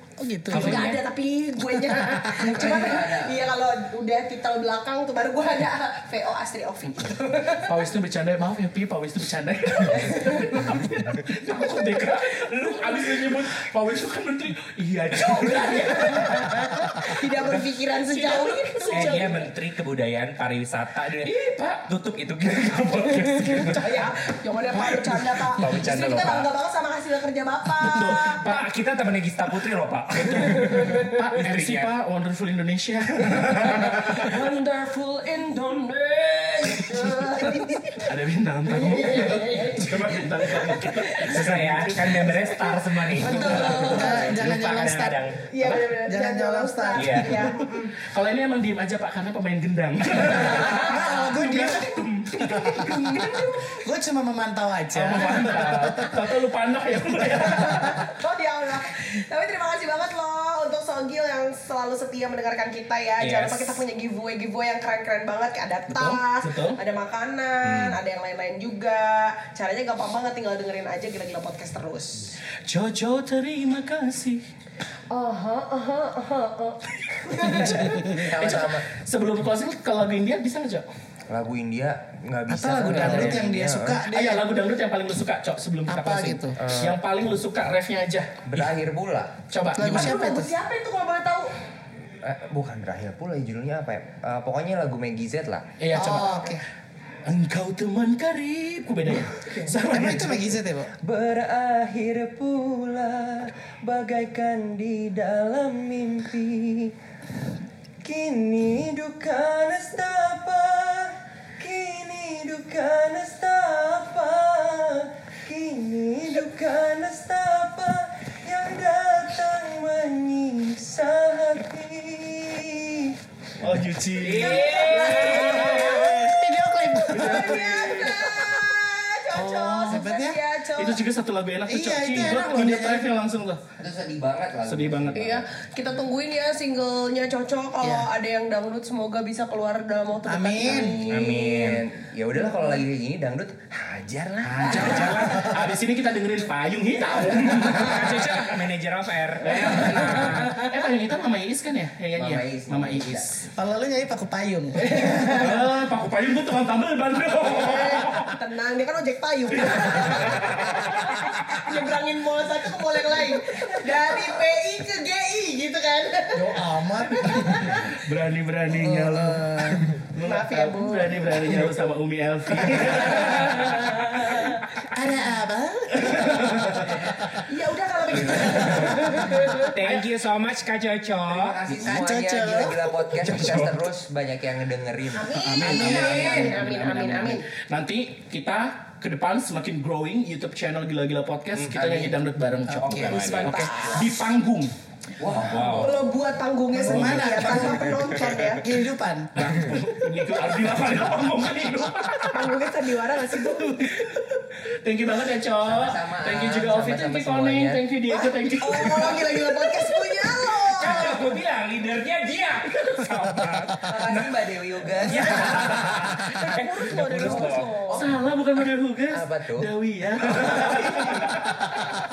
Oh gitu. Gak ada tapi gue nya Cuma iya kalau udah titel belakang tuh baru gue ada VO Astri Ovi Pak Wisnu bercanda, maaf ya Pi, Pak Wisnu bercanda. Takut deh Kak. Lu abis lu nyebut Pak Wisnu kan menteri. Iya juga. Tidak berpikiran sejauh itu Eh, dia Menteri Kebudayaan Pariwisata dia. Iya Pak. Tutup itu kita podcast. Percaya Jangan ada Pak bercanda Pak Pak bercanda loh, kita Pak. bangga banget sama hasil kerja Bapak Pak, kita temennya Gista Putri loh, Pak. Pak, MC Menterinya. Pak, Wonderful Indonesia. Wonderful Indonesia Ada bintang tamu. Coba bintang tamu. Susah ya, kan membernya star semua nih. Jangan- Jangan start. kadang-kadang. Iya benar-benar Jangan nyolong start. Iya. Iya. Kalau ini emang diem aja Pak, karena pemain gendang. Kalau gue dia, gue cuma memantau aja. Tahu lu panah ya. Oh ya Allah. Tapi terima kasih banget selalu setia mendengarkan kita ya. Jangan Yes. lupa kita punya giveaway giveaway yang keren-keren banget. Kayak ada tas, betul. ada makanan, ada yang lain-lain juga. Caranya gampang banget, tinggal dengerin aja gila-gila podcast terus. Jojo terima kasih. Aha, aha, aha, aha. Sama-sama. Sebelum closing kalau lagu India bisa nggak, Cok? Lagu India nggak bisa. Atau lagu dangdut yang dia India, suka eh. deh. Ayo lagu dangdut yang paling lu suka, Cok, sebelum kita Apa closing. gitu? Yang paling lu suka refnya aja. Berakhir pula. Coba Lagu gimana? siapa itu? Siapa itu kalau boleh tahu? Eh, bukan berakhir pula judulnya apa ya? Eh, pokoknya lagu Maggie Z lah. Iya, coba. Oh, oke. Engkau teman karibku beda ya. Sama Emang itu. Maggie Z ya, Pak? Berakhir pula bagaikan di dalam mimpi Kini duka nestapa Kini duka nestapa Kini duka nestapa Oh, Juci. Video klip. Hebat ya. ya. Itu juga satu lagu enak tuh, Iya, Cok. itu Gue dia. refnya langsung tuh. Itu sedih banget lah Sedih banget. Iya, kita tungguin ya singlenya cocok kalau Iya. ada yang dangdut semoga bisa keluar dalam waktu dekat Amin. Amin. Ya udahlah kalau lagi kayak gini dangdut hajar lah. Ajar, jalan. Abis ini kita dengerin payung hitam. Caca, manajer of air. eh, payung hitam Mama Iis kan ya? Ya, ya, Mama. Iis, Mama Iis. Kalau lu nyanyi pakai payung. Eh, Paku payung tuh tukang tambal ban. Tenang, dia kan ojek payung. Nyebrangin mall satu ke mall yang lain. Dari PI ke GI gitu kan. Yo amat. Berani-beraninya. Lu Maaf ya, Bu. Berani-beraninya lu sama Umi Elvi. Ada apa? Ya udah kalau begitu. Thank you so much Kak Coco. Terima kasih semuanya Cocok. gila-gila podcast sukses terus banyak yang ngedengerin. Amin. Amin. Amin. Amin. Amin. Nanti kita ke depan semakin growing YouTube channel Gila-Gila Podcast. Kita nyanyi dangdut bareng Cok. Oke, Oke. Di panggung. Lo buat panggungnya sendiri ya tanpa penonton ya. Kehidupan. Nah, ini tuh harus dilakukan di panggung itu. Panggungnya sandiwara gak sih bu? Thank you banget ya, Cok. Sama-sama. Thank you juga Ovi, thank you Koneng, thank you Diego, thank you. Oh gila-gila podcast punya lo. Kan aku bilang leadernya dia. Makasih Mbak Dewi Yoga. Lo. Salah bukan model Hugas. Apa tuh? Dewi ya.